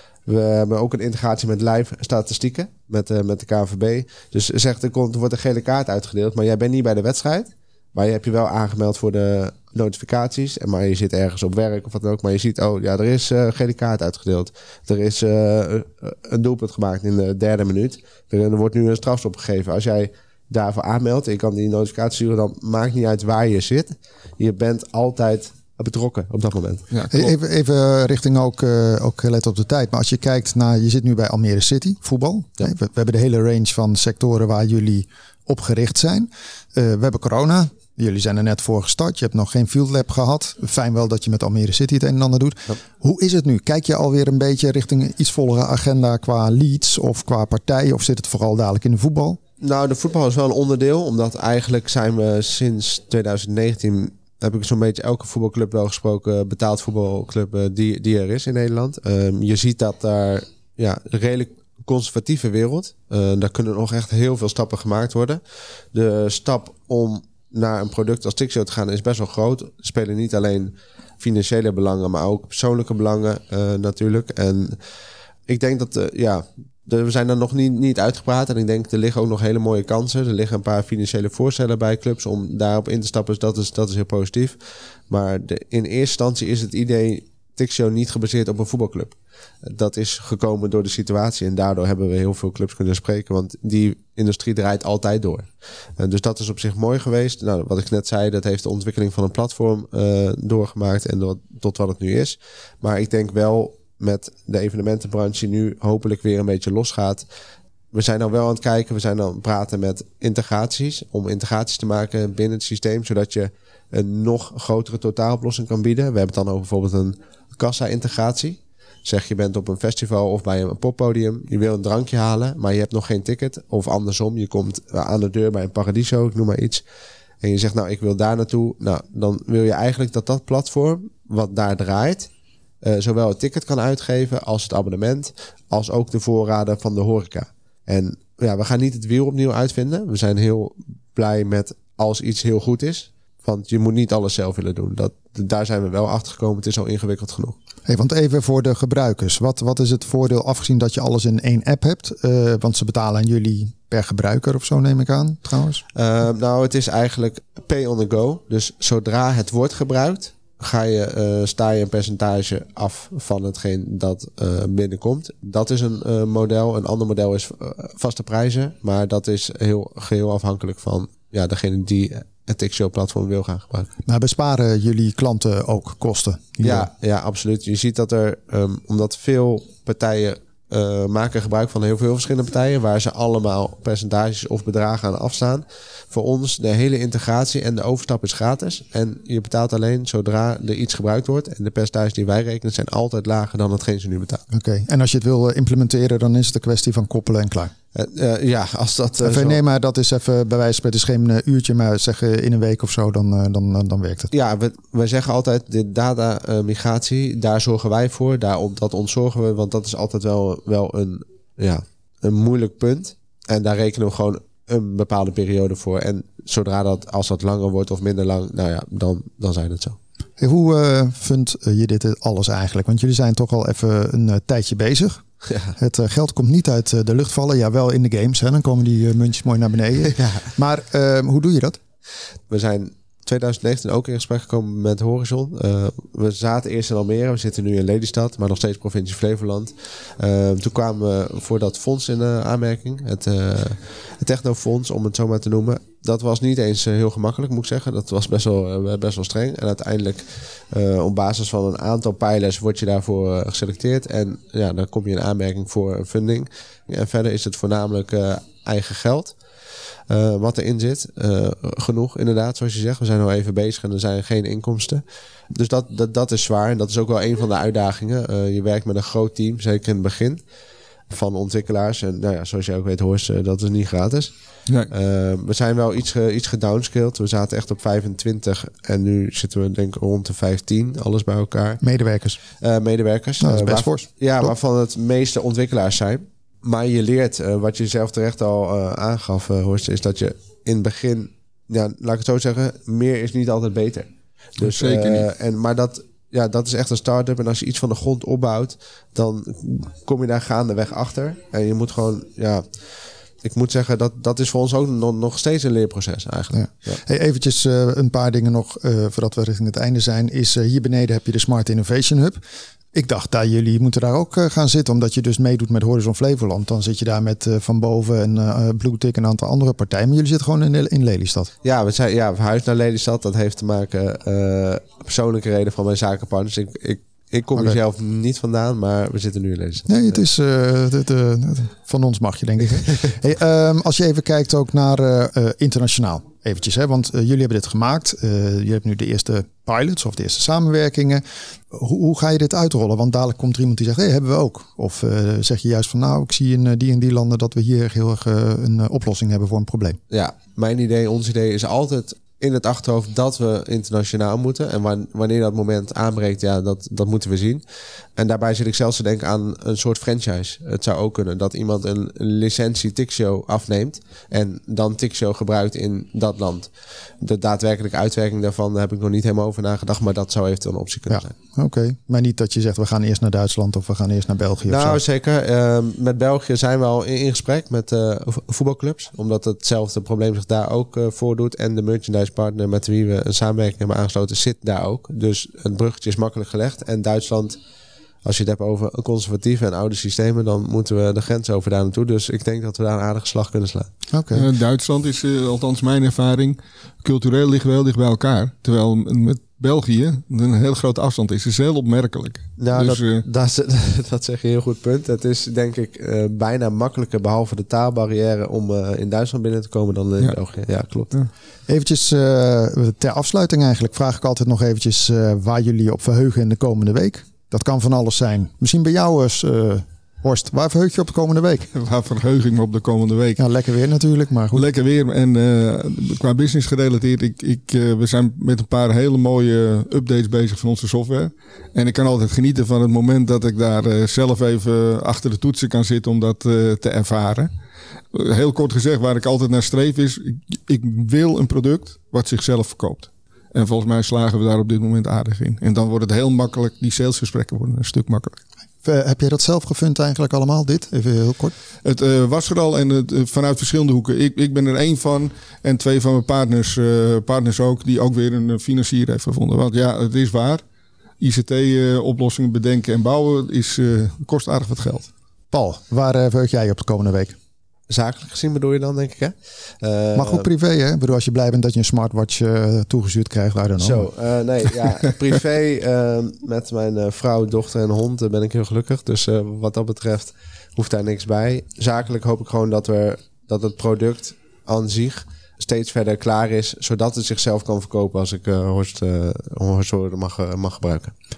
We hebben ook een integratie met live statistieken met, eh, met de KNVB. Dus zegt er, komt, er wordt een gele kaart uitgedeeld, maar jij bent niet bij de wedstrijd. Maar je hebt je wel aangemeld voor de notificaties. En maar je zit ergens op werk of wat dan ook. Maar je ziet, oh ja, er is eh gele kaart uitgedeeld. Er is eh, een doelpunt gemaakt in de derde minuut. Er, er wordt nu een strafstop gegeven. Als jij daarvoor aanmeldt je kan die notificatie sturen, dan maakt niet uit waar je zit. Je bent altijd betrokken op dat moment. Ja. Even, even richting ook, eh, ook let op de tijd. Maar als je kijkt naar, je zit nu bij Almere City, voetbal. Ja. We, we hebben de hele range van sectoren waar jullie op gericht zijn. Eh, we hebben corona. Jullie zijn er net voor gestart. Je hebt nog geen field lab gehad. Fijn wel dat je met Almere City het een en ander doet. Hoe is het nu? Kijk je alweer een beetje richting een iets vollere agenda qua leads of qua partij? Of zit het vooral dadelijk in de voetbal? Nou, de voetbal is wel een onderdeel, omdat eigenlijk zijn we sinds 2019 heb ik zo'n beetje elke voetbalclub wel gesproken, betaald voetbalclub eh, die, die er is in Nederland. Ehm, je ziet dat daar ja, redelijk conservatieve wereld. eh, daar kunnen nog echt heel veel stappen gemaakt worden. De stap om naar een product als TikTok te gaan is best wel groot. Er spelen niet alleen financiële belangen, maar ook persoonlijke belangen eh, natuurlijk. En ik denk dat, eh, ja, we zijn er nog niet, niet uitgepraat. En ik denk, er liggen ook nog hele mooie kansen. Er liggen een paar financiële voorstellen bij clubs om daarop in te stappen. Dus dat is, dat is heel positief. Maar de, in eerste instantie is het idee Niet gebaseerd op een voetbalclub. Dat is gekomen door de situatie. En daardoor hebben we heel veel clubs kunnen spreken. Want die industrie draait altijd door. Eh, dus dat is op zich mooi geweest. Nou, wat ik net zei, dat heeft de ontwikkeling van een platform eh, doorgemaakt. En tot, wat het nu is. Maar ik denk wel met de evenementenbranche nu hopelijk weer een beetje losgaat. We zijn nou wel aan het kijken, we zijn het praten met integraties. Om integraties te maken binnen het systeem, zodat je een nog grotere totaaloplossing kan bieden. We hebben het dan over bijvoorbeeld een kassa-integratie. Zeg je bent op een festival of bij een poppodium, je wil een drankje halen, maar je hebt nog geen ticket. Of andersom, je komt aan de deur bij een Paradiso, ik noem maar iets. En je zegt, nou, ik wil daar naartoe. Nou, dan wil je eigenlijk dat dat platform, wat daar draait, eh, zowel het ticket kan uitgeven als het abonnement, als ook de voorraden van de horeca. En ja, we gaan niet het wiel opnieuw uitvinden. We zijn heel blij met als iets heel goed is. Want je moet niet alles zelf willen doen. Dat, daar zijn we wel achter gekomen. Het is al ingewikkeld genoeg. Hey, want even voor de gebruikers. Wat, wat is het voordeel, afgezien dat je alles in één app hebt? Eh, want ze betalen aan jullie per gebruiker of zo, neem ik aan, trouwens. Uh, nou, het is eigenlijk pay on the go. Dus zodra het wordt gebruikt, ga je, uh, sta je een percentage af van hetgeen dat uh, binnenkomt. Dat is een uh, model. Een ander model is vaste prijzen. Maar dat is heel geheel afhankelijk van ja, degene die het XO-platform wil gaan gebruiken. Maar besparen jullie klanten ook kosten? Ja, ja, absoluut. Je ziet dat er, um, omdat veel partijen uh, maken gebruik van heel veel verschillende partijen, waar ze allemaal percentages of bedragen aan afstaan. Voor ons de hele integratie en de overstap is gratis. En je betaalt alleen zodra er iets gebruikt wordt. En de percentages die wij rekenen zijn altijd lager dan hetgeen ze nu betalen. Oké, okay. en als je het wil eh, implementeren, dan is het een kwestie van koppelen en klaar. Uh, uh, ja, als dat. Uh, even, nee, maar dat is even bij wijze van het is geen uurtje, maar zeggen in een week of zo, dan, dan, dan werkt het. Ja, we, we zeggen altijd: de data-migratie, daar zorgen wij voor. Daar, dat ontzorgen we, want dat is altijd wel, wel een, ja, een moeilijk punt. En daar rekenen we gewoon een bepaalde periode voor. En zodra dat, als dat langer wordt of minder lang, nou ja, dan, dan zijn het zo. Hey, hoe uh, vindt je dit alles eigenlijk? Want jullie zijn toch al even een uh, tijdje bezig. Ja. Het uh, geld komt niet uit de lucht vallen. Ja, wel in de games. Hè? Dan komen die muntjes mooi naar beneden. Ja. Maar ehm, hoe doe je dat? We zijn 2019 ook in gesprek gekomen met Horizon. Uh, we zaten eerst in Almere, we zitten nu in Lelystad, maar nog steeds provincie Flevoland. Uh, toen kwamen we voor dat fonds in uh, aanmerking, het, het Technofonds, om het zo maar te noemen. Dat was niet eens heel gemakkelijk, moet ik zeggen. Dat was best wel, best wel streng. En uiteindelijk, op basis van een aantal pijlers, word je daarvoor geselecteerd. En ja, dan kom je in aanmerking voor funding. En verder is het voornamelijk eigen geld. Uh, wat erin zit. Uh, genoeg, inderdaad, zoals je zegt. We zijn al even bezig en er zijn geen inkomsten. Dus dat, dat, dat is zwaar. En dat is ook wel een van de uitdagingen. Uh, je werkt met een groot team, zeker in het begin. Van ontwikkelaars. En nou ja, zoals je ook weet, Horst, dat is niet gratis. Nee. we zijn wel iets, iets gedownscaled. We zaten echt op 25 en nu zitten we denk ik rond de 15. Alles bij elkaar. Medewerkers. medewerkers. Nou, dat is best. Ja, Top. waarvan het meeste ontwikkelaars zijn. Maar je leert, uh, wat je zelf terecht al uh, aangaf, uh, Horst, is dat je in het begin, ja, laat ik het zo zeggen, meer is niet altijd beter. Dus, Zeker niet. En, maar dat, ja, dat is echt een start-up. En als je iets van de grond opbouwt, dan kom je daar gaandeweg achter. En je moet gewoon, ja, ik moet zeggen, dat, dat is voor ons ook nog, nog steeds een leerproces eigenlijk. Ja. Ja. Hey, eventjes uh, een paar dingen nog uh, voordat we richting het einde zijn. Is uh, hier beneden heb je de Smart Innovation Hub. Ik dacht, daar, jullie moeten daar ook uh, gaan zitten, omdat je dus meedoet met Horizon Flevoland. Dan zit je daar met uh, Van Boven en uh, Bluetick en een aantal andere partijen. Maar jullie zitten gewoon in, in Lelystad. Ja, we zijn ja, verhuisd naar Lelystad. Dat heeft te maken, persoonlijke reden van mijn zakenpartners. Ik, ik, ik kom okay. er zelf niet vandaan, maar we zitten nu in Lelystad. Nee, het is, het, van ons mag je denk ik. hey, um, als je even kijkt ook naar internationaal. Eventjes, hè, want jullie hebben dit gemaakt. je hebt nu de eerste pilots of de eerste samenwerkingen. Hoe, ga je dit uitrollen? Want dadelijk komt er iemand die zegt, hé, hey, hebben we ook. Of uh, zeg je juist van, nou, ik zie in die en die landen dat we hier heel erg een oplossing hebben voor een probleem. Ja, mijn idee, ons idee is altijd in het achterhoofd dat we internationaal moeten. En wan- wanneer dat moment aanbreekt, ja, dat, dat moeten we zien. En daarbij zit ik zelfs te denken aan een soort franchise. Het zou ook kunnen dat iemand een, een licentie Tixio afneemt en dan Tixio gebruikt in dat land. De daadwerkelijke uitwerking daarvan daar heb ik nog niet helemaal over nagedacht, maar dat zou eventueel een optie kunnen Ja, zijn. oké. Maar niet dat je zegt we gaan eerst naar Duitsland of we gaan eerst naar België. of Nou, zeker. Ehm, met België zijn we al in, in gesprek met eh, vo- voetbalclubs. Omdat hetzelfde probleem zich daar ook eh, voordoet. En de merchandise partner met wie we een samenwerking hebben aangesloten zit daar ook. Dus het bruggetje is makkelijk gelegd. En Duitsland, als je het hebt over conservatieve en oude systemen, dan moeten we de grens over daar naartoe. Dus ik denk dat we daar een aardige slag kunnen slaan. Oké. Eh, Duitsland is, eh, althans mijn ervaring, cultureel liggen we heel dicht bij elkaar. Terwijl met België een heel grote afstand is. Dat is heel opmerkelijk. Ja, dus, dat, eh, dat, dat zeg je een heel goed punt. Het is denk ik eh, bijna makkelijker, behalve de taalbarrière, om eh, in Duitsland binnen te komen dan in Ja. België. Ja, klopt. Eventjes eh, ter afsluiting eigenlijk vraag ik altijd nog eventjes eh, waar jullie je op verheugen in de komende week. Dat kan van alles zijn. Misschien bij jou eens, eh, Horst. Waar verheug je op de komende week? waar verheug ik me op de komende week? Ja, lekker weer natuurlijk, maar goed. Lekker weer en eh, qua business gerelateerd. Ik, ik, eh, we zijn met een paar hele mooie updates bezig van onze software. En ik kan altijd genieten van het moment dat ik daar eh, zelf even achter de toetsen kan zitten om dat eh, te ervaren. Eh, heel kort gezegd, waar ik altijd naar streef is, ik wil een product wat zichzelf verkoopt. En volgens mij slagen we daar op dit moment aardig in. En dan wordt het heel makkelijk, die salesgesprekken worden een stuk makkelijker. Eh, heb jij dat zelf gevund eigenlijk allemaal, dit? Even heel kort. Het eh, was er al en het, eh, vanuit verschillende hoeken. Ik, ik ben er één van en twee van mijn partners, partners ook, die ook weer een financier heeft gevonden. Want ja, het is waar. ICT-oplossingen bedenken en bouwen is, kost aardig wat geld. Paul, waar verheug jij op de komende week? Zakelijk gezien bedoel je dan, denk ik, hè? Eh, Maar goed privé, hè? Ik bedoel, als je blij bent dat je een smartwatch eh, toegestuurd krijgt, I don't know. Zo, eh, nee, ja, privé met mijn vrouw, dochter en hond ben ik heel gelukkig. Dus wat dat betreft hoeft daar niks bij. Zakelijk hoop ik gewoon dat, we, dat het product aan zich steeds verder klaar is, zodat het zichzelf kan verkopen als ik eh Horst, eh Horst mag, eh, mag gebruiken.